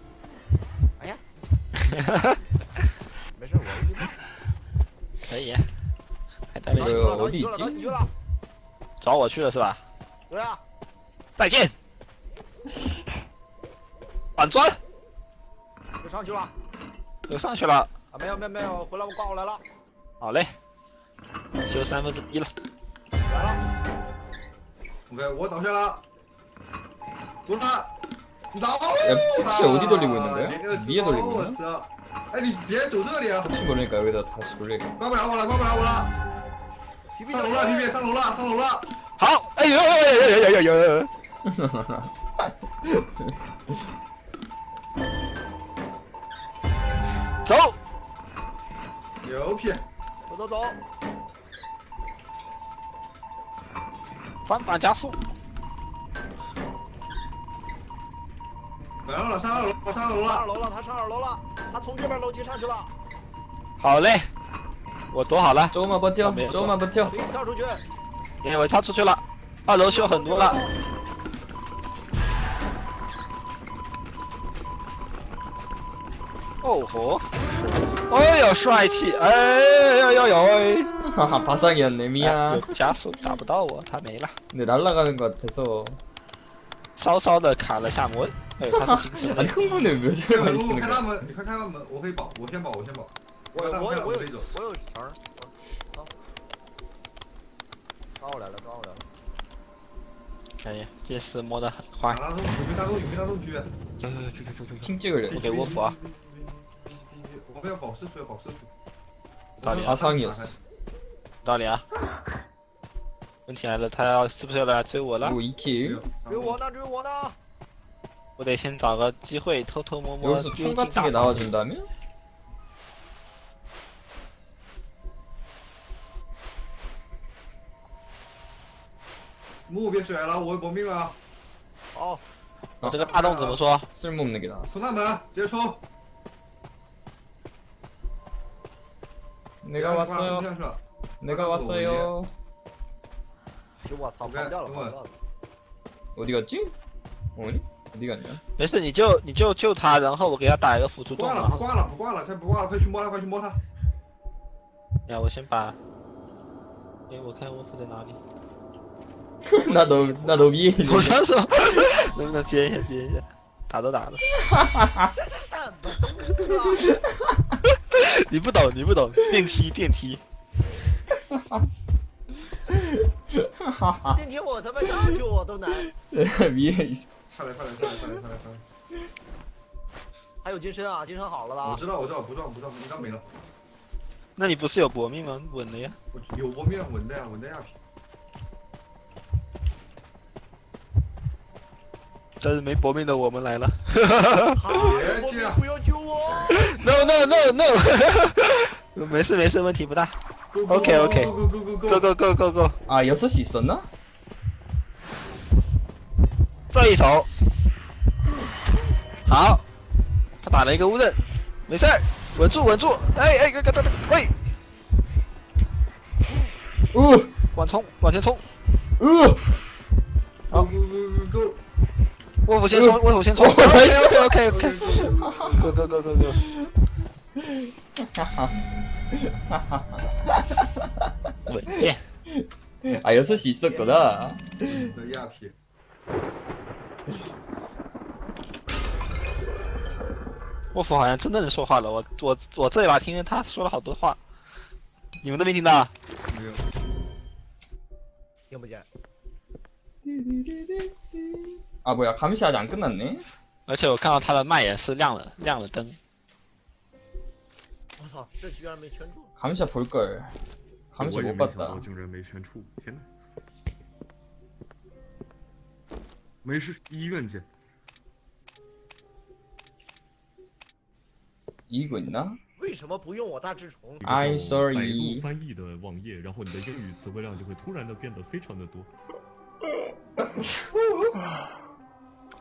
没事，我。可以，还带了这一个我理解你去了，找我去了是吧？对啊，再见。板砖就上去了。又上去了，啊，没有没有没有，回来我挂过来了，好嘞，修三分之一了。来了。OK，我倒下了。滚蛋！老五，어디 돌리고 있는데呀？米娅돌리고있는데呀？哎，你别走这里啊！福星崩了，给它打死！崩了！关不了我了，关不了我了！皮皮走了，皮皮上楼了，上楼了！好，哎呦哎呦哎呦哎呦哎呦！哈呦哈哈！走！牛皮！走走走！翻板加速！来了，上二楼，上二楼了。二楼了，他上二楼了，他从这边楼梯上去了。好嘞，我躲好了。周末不跳，周末不跳。跳出去。哎、为，我跳出去了，二楼修很多了。哦吼！哎呦，帅气！哎呦呦呦！哈哈，爬上人了咪啊！加速打不到我，他没了。你的那个人个？是我，稍稍的卡了下门。哎他是金色，坑不能过，这个。你开大门，你快开大门，我可以保，我先保，我先保。我有我有我有我有钱儿。好，抓我来了，抓我来了。哎呀，这次摸的很快。有没？有没狙？听这个人，我给我斧啊。我们要保射区，保射区。大理啊，上。理啊。问题来了，他要是不是要来追我了？我一。追我呢，追我呢。我得先找个机会偷偷摸摸 여기서 총丢进大 같은 게 나와준다면? 무别甩了，我我命啊！哦，我这个大洞怎么说？ 쓸모없는 게 나왔어 同蛋们结束， 내가 不 왔어요 下去了。 내가 왔어요 我操，跑掉了，跑掉了。 어디 갔지? 어머니? 没事你就你就救他然后我给他打一个辅助断了不挂了不挂了先不挂了快去摸他快去摸他。呀我先把哎我看我夫在哪里。那都那都逼。我想说能不能接一下接一下。打都打了。这是什么你不懂你不懂。电梯电梯。哈哈哈。哈电梯我他妈上去救我都难。快来快来快来快来快来！还有金身啊，金身好了啦。我知道我知道，不撞不撞，一刀没了。那你不是有搏命吗？稳的呀。我有搏命，稳的呀，稳的呀。但是没搏命的我们来了，别这样，不要救我！No No No No，没事没事，问题不大。OK OK，Go Go Go Go Go Go，啊，又是牺牲了。这一手。好，他打了一个雾刃，没事，稳住稳住，哎哎，哥哥，喂，呜，往冲往前冲，呜，好，我我先冲，我我先冲，哎呀，ok ok，滚蛋，哥哥哥，哈哈，哎呀，是喜事，滚蛋啊。沃夫好像真的能说话了，我我我这一把听见他说了好多话，你们都没听到？没有，听不见。啊不要，他们下降更冷呢。而且我看到他的麦也是亮了，亮了灯。我操，这居然没圈住！他们下破格，他们下我不得。竟然没圈住，天哪！没事，医院见。你滚呢？为什么不用我大智虫？I say 一百度翻译的网页，然后你的英语词汇量就会突然的变得非常的多。